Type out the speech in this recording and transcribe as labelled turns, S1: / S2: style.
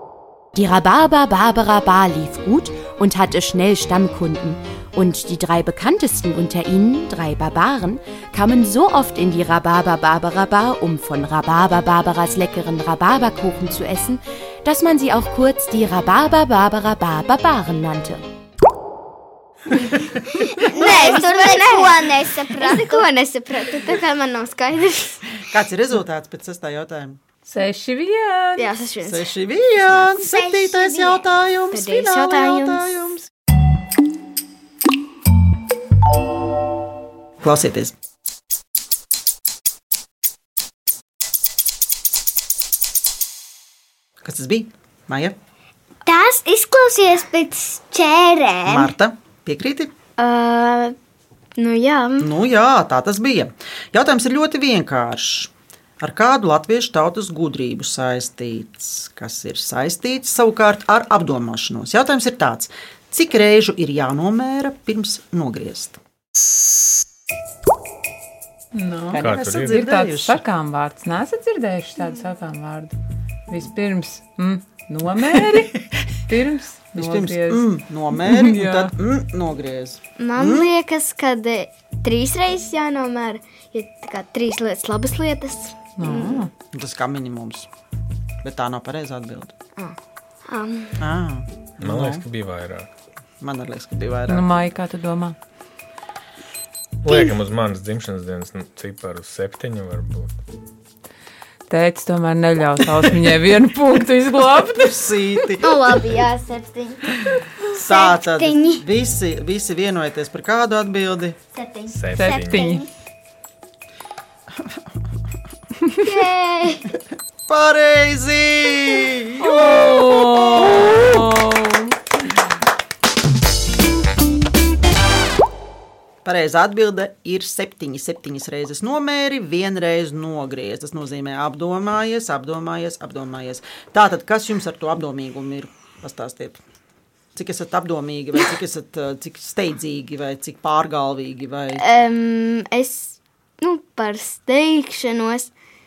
S1: Die Rhabarber Barbara Bar lief gut und hatte schnell Stammkunden. Und die drei bekanntesten unter ihnen, drei Barbaren, kamen so oft in die Rhabarber Barbara Bar, um von Rhabarber Barbaras leckeren Rhabarberkuchen zu essen, dass man sie auch kurz die Rhabarber Barbara Bar Barbaren nannte.
S2: Nē, tur neko
S3: Es
S2: nesapratu.
S3: neko nesapratu, tā kā man nav skaidrs.
S4: Kāds ir rezultāts pēc sestā jautājuma?
S5: Seši viens.
S3: Jā, tas viens.
S4: Seši viens,
S2: Seši
S4: septītais
S2: viens.
S4: jautājums,
S3: Pēdējais jautājums.
S4: jautājums. Klausieties! Kas tas bija? Maija,
S2: Tas izklausījās pēc ķērēm.
S4: Marta, piekrīti?
S3: Uh, nu jā,
S4: Nu, jā, tā tas bija. Jautājums ir ļoti vienkāršs. Ar kādu latviešu tautas gudrību saistīts? Kas ir saistīts savukārt ar apdomāšanos? Jautājums ir tāds: cik reižu ir jānomēra pirms nogriezt?
S5: No.
S4: Kā
S6: Kā tur ir?
S5: Ir tāds sakām vārds. Nesat dzirdējuši tādu sakām vārdu. Vispirms mm, nomēri, pirms
S4: Vispirms mm, nomēri, un tad mm, nogriez.
S3: man liekas, ka eh, trīs reizes jānomēra. Ir tā kā trīs lietas, labas lietas.
S5: No.
S4: Tas kā minimums. Bet tā nav pareizā atbilde.
S3: Um,
S4: Ah,
S6: Man liekas, ka bija vairāk.
S4: man arī liekas, ka bija vairāk.
S5: Nu, Maija, kā tu domā?
S6: Liekam, uz manas dzimšanas dienas ciparu septiņu varbūt.
S5: Tētis tomēr neļaus ausmiņai vienu punktu izglābt.
S4: Sīti.
S3: nu, labi, jā, septiņi.
S4: Tā tad
S2: Septiņi.
S4: visi, visi vienojaties par kādu atbildi.
S2: Septiņi.
S5: Septiņi.
S2: Jē.
S4: Pareizi! Pareizā atbilde ir septiņi. Septiņas reizes nomēri, vienreiz nogriez. Tas nozīmē apdomājies, apdomājies, apdomājies. Tātad, kas jums ar to apdomīgumu ir? Pastāstiet. Cik esat apdomīgi, vai cik, esat, eh, cik steidzīgi, vai cik pārgalvīgi, vai
S3: Um, es nu, par steigšanos